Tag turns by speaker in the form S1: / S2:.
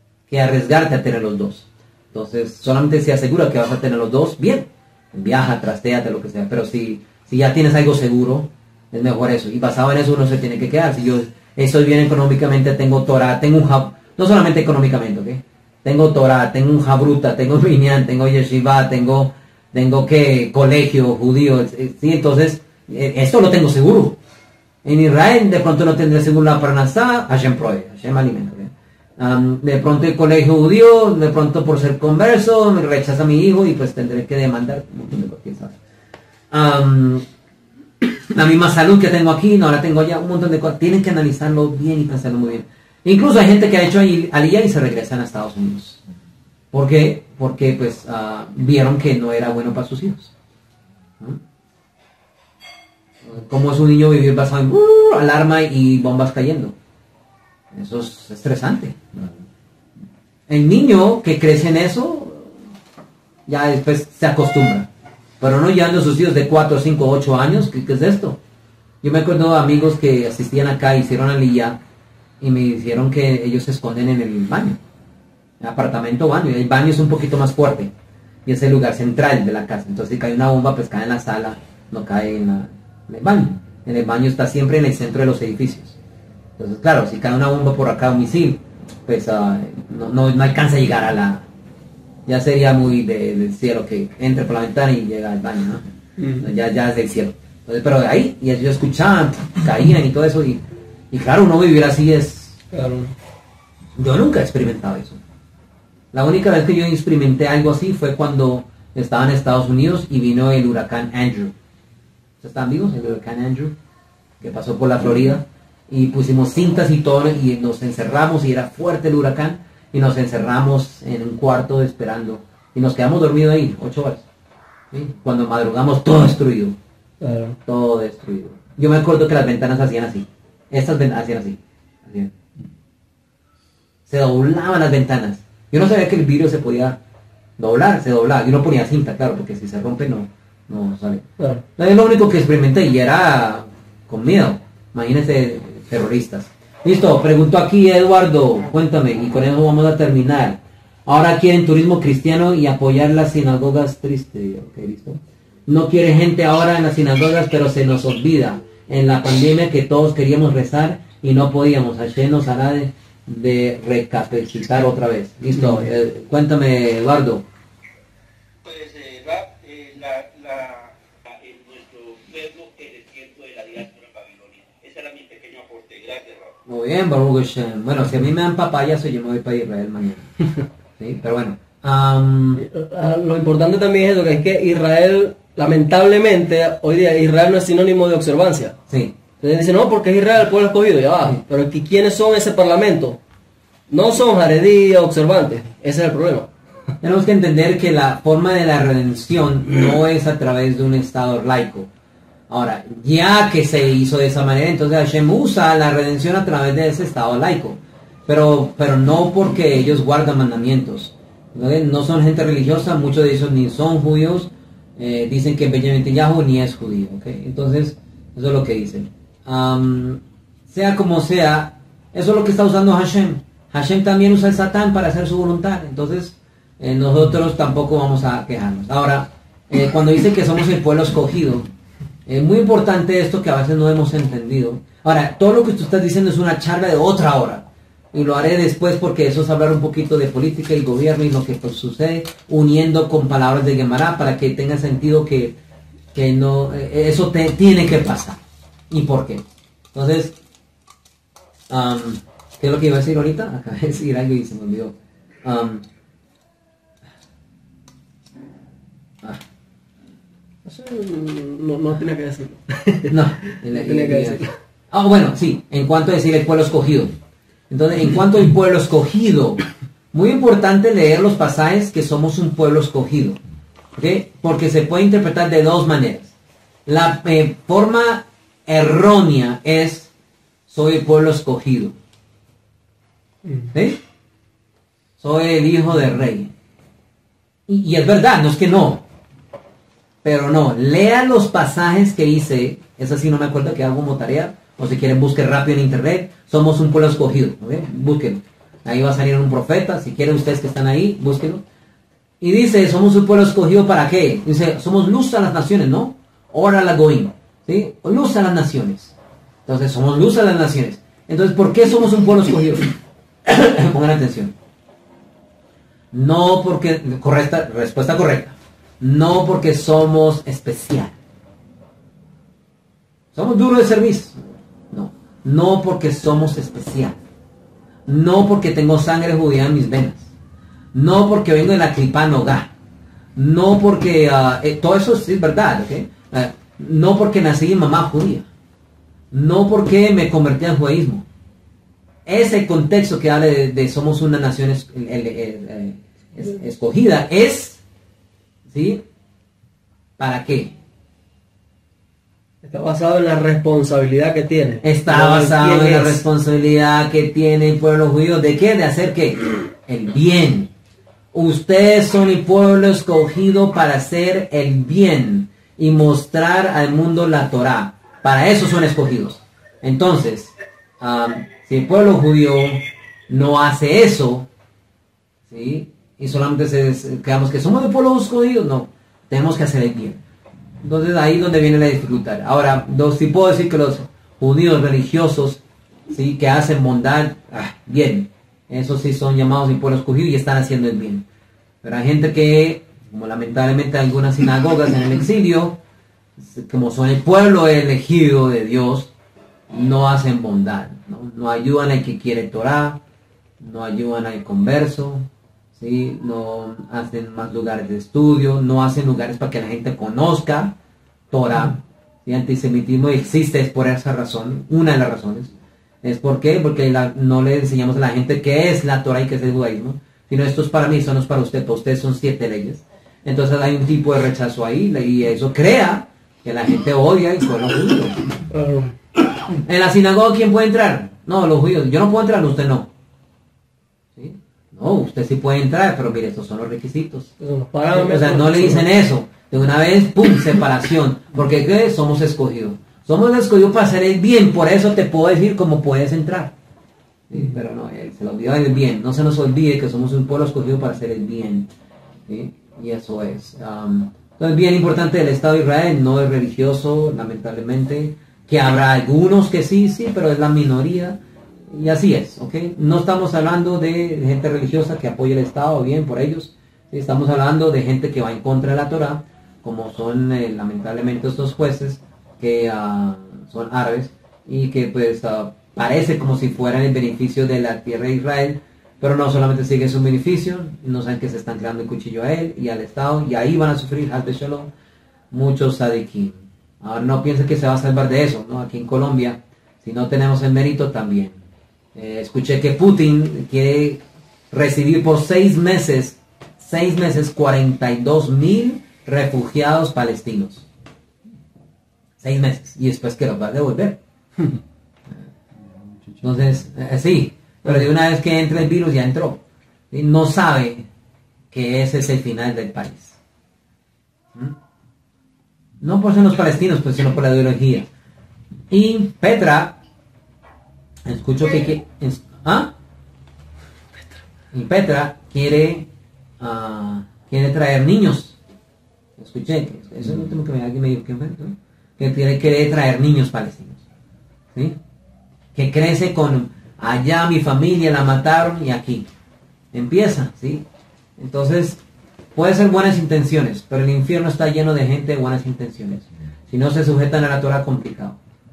S1: Que arriesgarte a tener los dos. Entonces, solamente si aseguras que vas a tener los dos, bien. Viaja, trastéate, lo que sea. Pero si, si ya tienes algo seguro, es mejor eso. Y basado en eso uno se tiene que quedar. Si yo estoy bien económicamente, tengo Torah, tengo un hub, no solamente económicamente, ¿ok? Tengo Torah, tengo un Jabruta, tengo Minyan, tengo Yeshiva, tengo, tengo que colegio judío, eh, sí, entonces, eh, esto lo tengo seguro. En Israel de pronto no tendré seguro la Parnasá, Hashem provee, Hashem alimenta. de pronto el colegio judío, de pronto por ser converso, me rechaza a mi hijo y pues tendré que demandar un montón de cosas, la misma salud que tengo aquí, no la tengo allá, un montón de cosas. Tienen que analizarlo bien y pensarlo muy bien. Incluso hay gente que ha hecho aliyah y se regresan a Estados Unidos. ¿Por qué? Porque pues ah, vieron que no era bueno para sus hijos. ¿Cómo es un niño vivir basado en uh, alarma y bombas cayendo? Eso es estresante. El niño que crece en eso, ya después se acostumbra. Pero no llevando a sus hijos de 4, 5, 8 años, ¿qué, es esto? Yo me acuerdo de amigos que asistían acá, hicieron aliyah y me dijeron que ellos se esconden en el baño. El apartamento baño. Y el baño es un poquito más fuerte. Y es el lugar central de la casa. Entonces si cae una bomba, pues cae en la sala, no cae en, el baño. En el baño está siempre en el centro de los edificios. Entonces, claro, si cae una bomba por acá, un misil, pues ah, no, no, no alcanza a llegar a la... Ya sería muy de- del cielo que entre por la ventana y llega al baño, ¿no? Ya, ya es del cielo. Entonces, pero de ahí, y ellos escuchaban, caían y todo eso, y, y claro, uno vivir así es...
S2: Claro.
S1: Yo nunca he experimentado eso. La única vez que yo experimenté algo así fue cuando estaba en Estados Unidos y vino el huracán Andrew. ¿Ustedes ¿Están vivos? El huracán Andrew, que pasó por la Florida. Y pusimos cintas y todo, y nos encerramos, y era fuerte el huracán, y nos encerramos en un cuarto esperando. Y nos quedamos dormidos ahí, ocho horas. ¿sí? Cuando madrugamos, todo destruido
S2: Claro.
S1: todo destruido. Yo me acuerdo que las ventanas hacían así. Estas ventanas hacían así. Se doblaban las ventanas. Yo no sabía que el vidrio se podía doblar, se doblaba. Yo no ponía cinta, claro, porque si se rompe no, no sale.
S2: Claro.
S1: Es lo único que experimenté y era con miedo. Imagínense terroristas. Listo, preguntó aquí Eduardo, cuéntame, y con eso vamos a terminar. Ahora quieren turismo cristiano y apoyar las sinagogas triste. Ok, listo. No quiere gente ahora en las sinagogas, pero se nos olvida en la pandemia que todos queríamos rezar y no podíamos. Hashem nos hará de, de recapacitar otra vez. Listo, eh, cuéntame Eduardo.
S3: Pues eh, Rab, eh, la, la, la- en nuestro pueblo en el tiempo de la diáspora en Babilonia. Ese era mi pequeño aporte. Gracias, Rab.
S1: Muy bien, Baruch Hashem. Bueno, si a mí me dan papayas, yo me voy para Israel mañana. ¿Sí? Pero bueno.
S2: Ah, Lo importante también es eso, que es que Israel, lamentablemente, hoy día Israel no es sinónimo de observancia.
S1: sí.
S2: Entonces dicen, no, porque es Israel el pueblo escogido, ya va. Pero ¿qui- ¿quiénes son ese parlamento? No son jaredí observantes. Ese es el problema.
S1: Tenemos que entender que la forma de la redención no es a través de un estado laico. Ahora, ya que se hizo de esa manera, entonces Hashem usa la redención a través de ese estado laico. Pero, pero no porque ellos guardan mandamientos. ¿no? No son gente religiosa, muchos de ellos ni son judíos. eh, dicen que Benjamin Netanyahu ni es judío. ¿ok? Entonces, eso es lo que dicen. Am, sea como sea, eso es lo que está usando Hashem. Hashem también usa el Satán para hacer su voluntad. Entonces, eh, nosotros tampoco vamos a quejarnos. Ahora, eh, cuando dice que somos el pueblo escogido, es muy importante esto que a veces no hemos entendido. Ahora, todo lo que tú estás diciendo es una charla de otra hora. Y lo haré después porque eso es hablar un poquito de política y gobierno y lo que pues, sucede, uniendo con palabras de Gemara para que tenga sentido que, que no, eh, eso te, tiene que pasar. ¿Y por qué? Entonces, ¿qué es lo que iba a decir ahorita? Acabé de decir algo y se me olvidó ah,
S2: Eso no, no tiene que decirlo.
S1: No, en la-
S2: Tenía que decirlo.
S1: Ah, bueno, sí, en cuanto a decir el pueblo escogido. Entonces, en cuanto al pueblo escogido, muy importante leer los pasajes que somos un pueblo escogido. ¿ok? Porque se puede interpretar de dos maneras. La eh, forma errónea es, soy el pueblo escogido. ¿Sí? Soy el hijo del rey. Y, y es verdad, no es que no. Pero no, lea los pasajes que hice, eso sí no me acuerdo que hago como tarea, o si quieren busquen rápido en internet, somos un pueblo escogido, ¿ok? búsquenlo. Ahí va a salir un profeta, si quieren ustedes que están ahí, búsquenlo. Y dice, somos un pueblo escogido para qué? Dice, somos luz a las naciones, ¿no? Ora la goim, ¿sí? Luz a las naciones. Entonces, somos luz a las naciones. Entonces, ¿por qué somos un pueblo escogido? Pongan atención. No porque, correcta, respuesta correcta. No porque somos especial. Somos duros de servicio. No. No porque somos especial. No porque tengo sangre judía en mis venas. No porque vengo de la clipa Nogá. No porque ah, eh, todo eso es verdad. ¿ok? Eh, no porque nací en mamá judía. No porque me convertí al judaísmo. Ese contexto que habla de, somos una nación eh, es- escogida es, ¿sí? ¿Para qué?
S2: Está basado en la responsabilidad que tiene.
S1: Está
S2: No
S1: basado en la
S2: es.
S1: responsabilidad que tiene el pueblo judío. ¿De qué? De hacer qué? El bien. Ustedes son el pueblo escogido para hacer el bien y mostrar al mundo la Torah. Para eso son escogidos. Entonces, si el pueblo judío no hace eso, ¿sí? Y solamente se, quedamos que somos el pueblo escogido, no. Tenemos que hacer el bien. Entonces ahí es donde viene la dificultad. Ahora, dos, sí puedo decir que los judíos religiosos, sí, que hacen bondad, ah, bien, esos sí son llamados el pueblo escogido y están haciendo el bien. Pero hay gente que, como lamentablemente algunas sinagogas en el exilio, como son el pueblo elegido de Dios, no hacen bondad, no, no ayudan al que quiere Torah, no ayudan al converso, ¿sí? no hacen más lugares de estudio, no hacen lugares para que la gente conozca Torah. El antisemitismo existe es por esa razón, una de las razones. ¿Es por qué? Porque la- no le enseñamos a la gente qué es la Torah y qué es el judaísmo, sino esto es para mí, eso no es para usted, para usted son siete leyes. Entonces hay un tipo de rechazo ahí y eso crea que la gente odia el pueblo judío.
S2: Claro.
S1: En la sinagoga, ¿quién puede entrar? No, los judíos. Yo no puedo entrar, usted no. No, usted sí puede entrar, pero mire, estos son los requisitos.
S2: Los.
S1: O sea, no le dicen eso. De una vez, ¡pum! Separación. Porque ¿qué? Somos escogidos. Somos escogidos para hacer el bien. Por eso te puedo decir cómo puedes entrar. ¿Sí? Pero no, eh, se le olvida el bien. No se nos olvide que somos un pueblo escogido para hacer el bien. ¿Sí? Y eso es. am, entonces, bien importante el Estado de Israel. No es religioso, lamentablemente. Que habrá algunos que sí, sí, pero es la minoría. Y así es, ¿ok? No estamos hablando de gente religiosa que apoya el Estado, bien por ellos. Estamos hablando de gente que va en contra de la Torah, como son eh, lamentablemente estos jueces que ah, son árabes y que pues ah, parece como si fueran el beneficio de la tierra de Israel, pero no solamente siguen su beneficio, no saben que se están creando el cuchillo a él y al Estado, y ahí van a sufrir, al Shalom, muchos sadiquín. Ahora no piensen que se va a salvar de eso, ¿no? Aquí en Colombia, si no tenemos el mérito también. Eh, escuché que Putin quiere recibir por seis meses, seis meses, 42 mil refugiados palestinos. Seis meses. Y después que los va a devolver. Entonces, eh, sí, pero de una vez que entra el virus ya entró. Y no sabe que ese es el final del país. ¿Mm? No por ser los palestinos, pues, sino por la ideología. Y Petra, escucho que... que es- ¿Ah? Y Petra quiere, ah, quiere traer niños. Escuché, eso es lo último que me, alguien me dijo ¿no? que quiere, quiere traer niños palestinos. ¿Sí? Que crece con allá mi familia la mataron y aquí. Empieza, ¿sí? Entonces, puede ser buenas intenciones, pero el infierno está lleno de gente de buenas intenciones. Si no se sujetan a la Torah, complicado.